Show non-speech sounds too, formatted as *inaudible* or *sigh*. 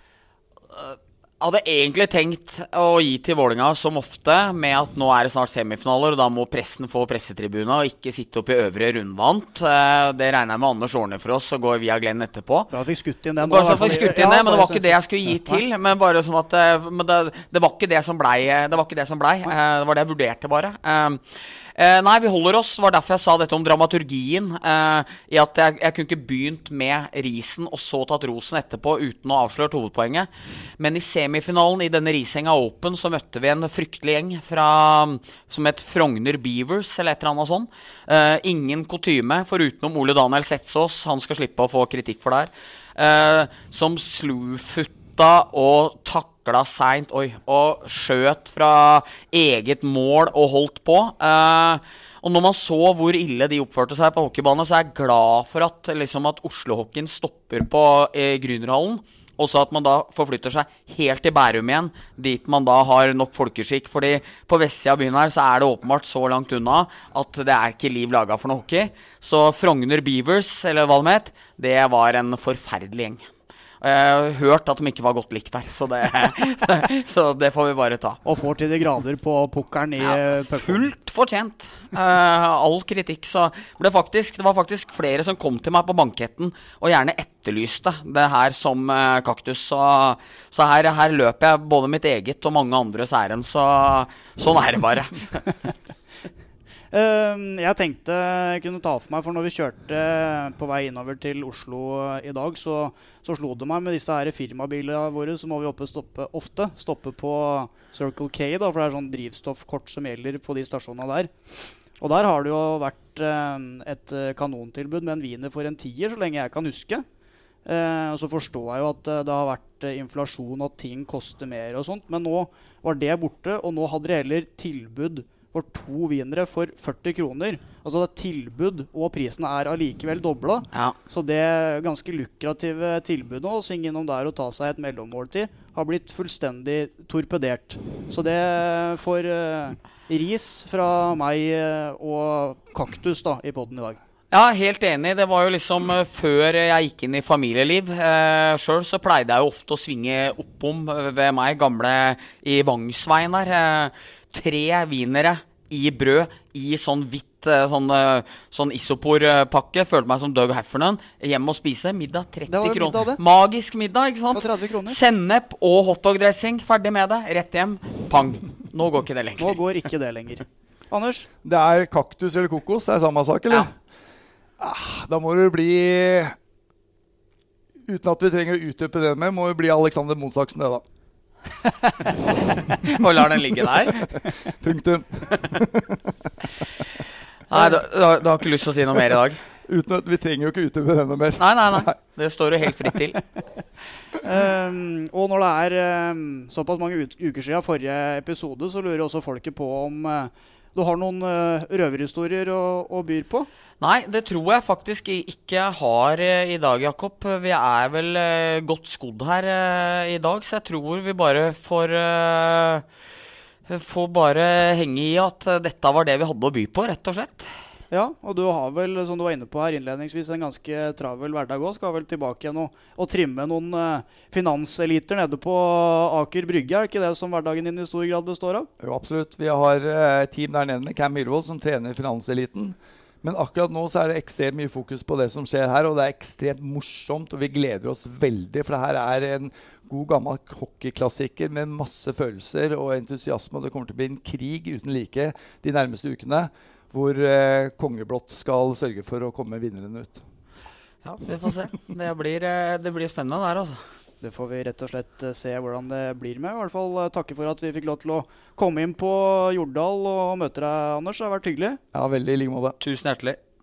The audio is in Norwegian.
hadde egentlig tenkt å gi til Vålinga som ofte, med at nå er det snart semifinaler, og da må pressen få pressetribuna og ikke sitte opp i øvre rundvant. Eh, det regner jeg med Anders ordner for oss, og går via Glenn etterpå. Bare fikk skutt inn den. Bare fikk skutt inn det, men det var ikke det jeg skulle gi til. Men bare sånn at eh, det, det, var ikke det som blei. Det var ikke det som blei. Eh, det var det jeg vurderte, bare. Eh, nei, vi holder oss. Det var derfor jeg sa dette om dramaturgien. Eh, i at jeg, jeg, kunne ikke begynt med risen og så tatt rosen etterpå uten å avsløre hovedpoenget. Men i semifinalen i denne Risenga Open så møtte vi en fryktelig gjeng fra, som het Frogner Beavers eller et eller annet sånt. Eh, ingen kutyme forutenom Ole Daniel Setsås. Han skal slippe å få kritikk for det her. Eh, som slufutta og takka takla seint og skjøt fra eget mål og holdt på. Uh, og når man så hvor ille de oppførte seg på hockeybanen, så er jeg glad for at, liksom, at Oslo-hockeyen stopper på eh, Grünerhallen. Og så at man da forflytter seg helt til Bærum igjen, dit man da har nok folkeskikk. fordi på vestsida av byen her så er det åpenbart så langt unna at det er ikke liv laga for noe hockey. Så Frogner Beavers, eller hva det het, det var en forferdelig gjeng. Har hørt at de ikke var godt likt der, så det, *laughs* så det får vi bare ta. Og får til de grader på pukkelen i ja, Fullt fortjent. Uh, all kritikk. Så ble faktisk, det var faktisk flere som kom til meg på banketten og gjerne etterlyste det her som uh, kaktus. Så, så her, her, løper jeg både mitt eget og mange andres ærend. Så sånn er det bare. *laughs* Uh, jeg tenkte jeg kunne ta for meg, for når vi kjørte på vei innover til Oslo i dag, så, så slo det meg med disse her firmabilene våre, så må vi oppe stoppe ofte. Stoppe på Circle K, da, for det er sånn drivstoffkort som gjelder på de stasjonene der. Og der har det jo vært uh, et kanontilbud med en wiener for en tier, så lenge jeg kan huske. Og så forstår jeg jo at det har vært inflasjon, at ting koster mer og sånt. Men nå var det borte, og nå hadde de heller tilbud for to wienere for 40 kroner. Altså det er tilbud, og prisen er allikevel dobla. Ja. Så det ganske lukrative tilbudet å svinge innom der og ta seg et mellommåltid, har blitt fullstendig torpedert. Så det får ris fra meg og Kaktus da, i poden i dag. Ja, helt enig. Det var jo liksom uh, før jeg gikk inn i familieliv. Eh, Sjøl så pleide jeg jo ofte å svinge oppom ved meg, gamle i Vangsveien der. Uh, tre wienere i brød i sånn hvitt uh, sånn, sånn isoporpakke. Følte meg som Doug Heffernan. Hjem og spise. Middag 30 kroner. Magisk middag, ikke sant? Sennep og hotdog-dressing. Ferdig med det. Rett hjem. Pang. Nå går ikke det lenger. Nå går ikke det lenger. Anders? Det er kaktus eller kokos. Det er samme sak, eller? Ja. Ah, da må det bli Uten at vi trenger å utdype det mer, må det bli Alexander Monsaksen, det, da. *laughs* Og lar den ligge der? Punktum. *laughs* nei, du, du, har, du, har ikke lyst til å si noe mer i dag? Uten at Vi trenger jo ikke utøve det noe mer. Nei, nei, nei. Det står jo helt fritt til. um, *laughs* og når det er um, såpass mange uker siden forrige episode, så lurer også folket på om uh, du har noen uh, røverhistorier å, å by på? Nei, det tror jeg faktisk ikke jeg har uh, i dag, Jakob. Vi er vel uh, godt skodd her i dag, så jeg tror vi bare får Får bare henge i at dette var det vi hadde å by på, rett og slett. Ja, og du har vel, som du var inne på her innledningsvis, en ganske travel hverdag òg. Skal vel tilbake igjen og, og trimme noen uh, finanseliter nede på Aker Brygge. Er det ikke det som hverdagen din i stor grad består av? Jo, absolutt. Vi har uh, team der nede med Cam Myhrvold som trener finanseliten. Men akkurat nå så er det ekstremt mye fokus på det som skjer her, og det er ekstremt morsomt, og vi gleder oss veldig. For det her er en god, gammel hockeyklassiker med masse følelser og entusiasme. Og det kommer til å bli en krig uten like de nærmeste ukene hvor eh, kongeblått skal sørge for å komme vinneren ut. Ja, vi får se. Det blir, eh, det blir spennende der, altså. Det får vi rett og slett eh, se hvordan det blir med. I hvert fall eh, takke for at vi fikk lov til å komme inn på Jordal og møte deg, Anders. Det har vært hyggelig. Ja, veldig i like måte. Tusen hjertelig.